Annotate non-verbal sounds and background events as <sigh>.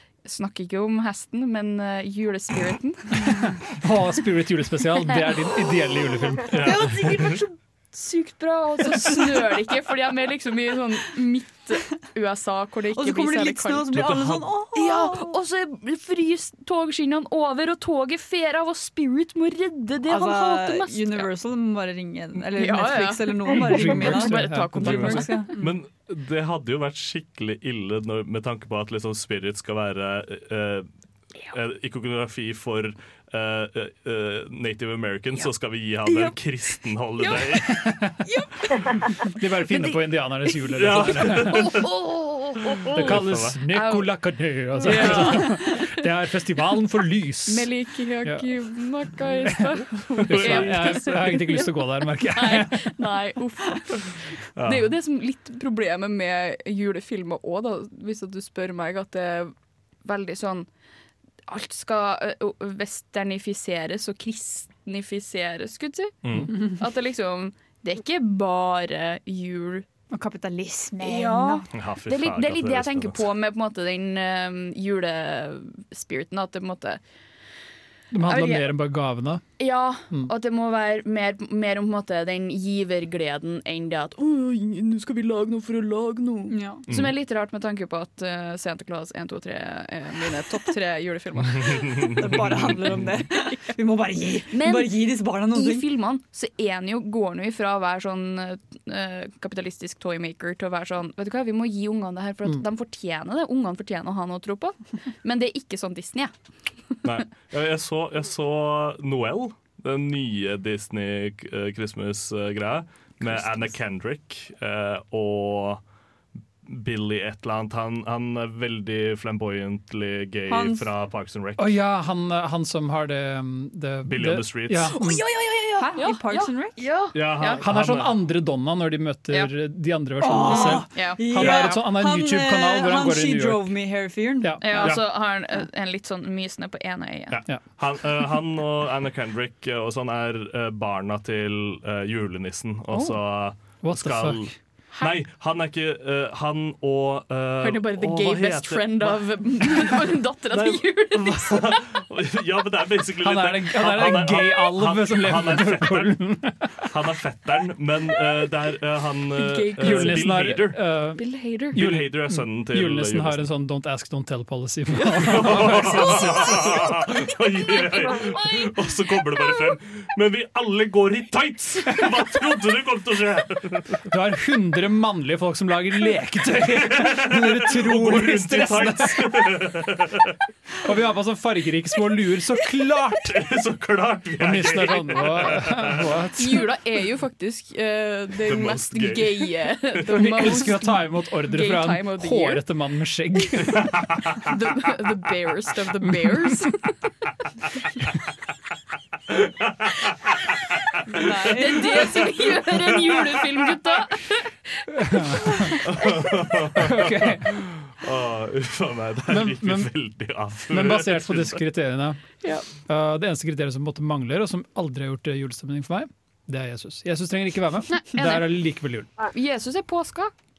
Snakker ikke om hesten, men eh, julespiriten. Å, Spirit julespesial, det er din ideelle julefilm. Det hadde sikkert vært så sykt <laughs> bra, og så snør det ikke, fordi jeg er liksom i sånn midt-USA hvor det Og ikke så kommer det blir særlig litt snø, og kaldt. så blir alle sånn åh! Ja, og så fryser togskinnene over, og toget fer av, og Spirit må redde det han sånn, hater mest. Altså, Universal må bare ringe Eller Ja, ja. Netflix eller noen bare ringer med Dreamworks, deg. Bare ta kontakt med Dreamworks, meg. ja. Men det hadde jo vært skikkelig ille når, med tanke på at liksom Spirit skal være eh, eh, ikonografi for eh, eh, eh, Native Americans, så skal vi gi ham en kristen holiday. De bare finner Men de- på indianernes jul. <laughs> eller Ja. noe sånt. Det kalles Nekolakane. Altså. Det er festivalen for lys. Jeg, jeg, jeg har egentlig ikke lyst til å gå der, merker <laughs> jeg. Nei, nei, uff. Det er jo det som litt problemet med julefilmer òg, da, hvis at du spør meg, at det er veldig sånn Alt skal ø, ø, westernifiseres og kristnifiseres, skulle jeg si. At det liksom Det er ikke bare jul. Og kapitalisme. Ja. Ja, fy altså. Det er litt faen, det, er litt det jeg høres tenker ut. eh, på med på en måte, den ø, julespiriten. At det på en måte De handler Jeg om vil- mer enn bare gavene. Ja, og at det må være mer, mer om på en måte, den givergleden enn det at «Åh, nå skal vi lage noe for å lage noe. Ja. Som er litt rart med tanke på at uh, Santa Claus 1, 2, 3 er mine topp tre julefilmer. Det bare handler om <laughs> det. Vi må bare gi, Vi Men- må bare gi disse barna noen I ting. filmene så er han jo, går han jo ifra å være sånn eh, kapitalistisk toymaker til å være sånn Vet du hva, vi må gi ungene det her, for at de fortjener det. Ungene fortjener å ha noe å tro på. Men det er ikke sånn Disney er. Nei. Jeg, jeg, så, jeg så Noel, den nye Disney eh, Christmas-greia, med Anna Kendrick eh, og Billy et eller annet. Han, han er veldig flamboyantly gay Hans- fra Parks and Rec. Å ja, han, han som har det, um, det Billy det, on the Streets. Ja. Hæ? I Parks and Rec? Ja. Ja, Han er sånn andre Donna når de møter Ja. de andre versjonene selv. Ja. Han Ja. er et sånn- han har en YouTube-kanal hvor han går i eh, She New York. Drove Me Here-fyren. Ja. Ja, Ja. og så har han eh, en litt sånn mysende på ene øyet. Ja. Ja. Han, eh, han og Anna Kendrick eh, og sånn er eh, barna til eh, julenissen. Og så Oh. What the skal eh, fuck? Nei, han er ikke eh, Han og eh, Han er bare the å, gay hva best heter- friend <laughs> hva- <laughs> av dattera til julenissen. ja, men det er basically Han litt er det. en- han er en han- gay han- alv som lever han er fetteren. <laughs> Han er fetteren, men eh, det er eh, han eh, <laughs> Gay- eh, Julenissen Bill har, Hader. eh, Bill Hader. Bill Hader er sønnen til julenissen har en sånn don't ask, don't tell policy. Hva <laughs> Oi, oi, oi. Og så kommer det bare frem. Men vi alle går i tights! Hva trodde du kom til å skje? Du har 100 mannlige folk som lager <laughs> leketøy. Går Utrolig rundt i stressende. tights, <laughs> Og vi har på sånn fargerike små luer. Så klart! <laughs> så klart vi Og er nissen gay. er sånn «Hva- What? Jula er jo faktisk eh, The den <laughs> most mest gay. gaye The Vi most elsker å ta imot ordre gay fra en time of the year. hårete mann med skjegg. <laughs> the, the barest of the <laughs> bears. Nei. Det <laughs> som gjør en julefilm, gutta! Ok. <laughs> Åh, uff a meg, det Men- gikk vi men- veldig av. Men basert på disse kriteriene Ja. uh, Det eneste kriteriet som på en måte mangler, og som aldri har gjort eh, julestemning for meg, det er Jesus. Jesus trenger ikke være med. enig. Der er det likevel jul. Jesus er påska.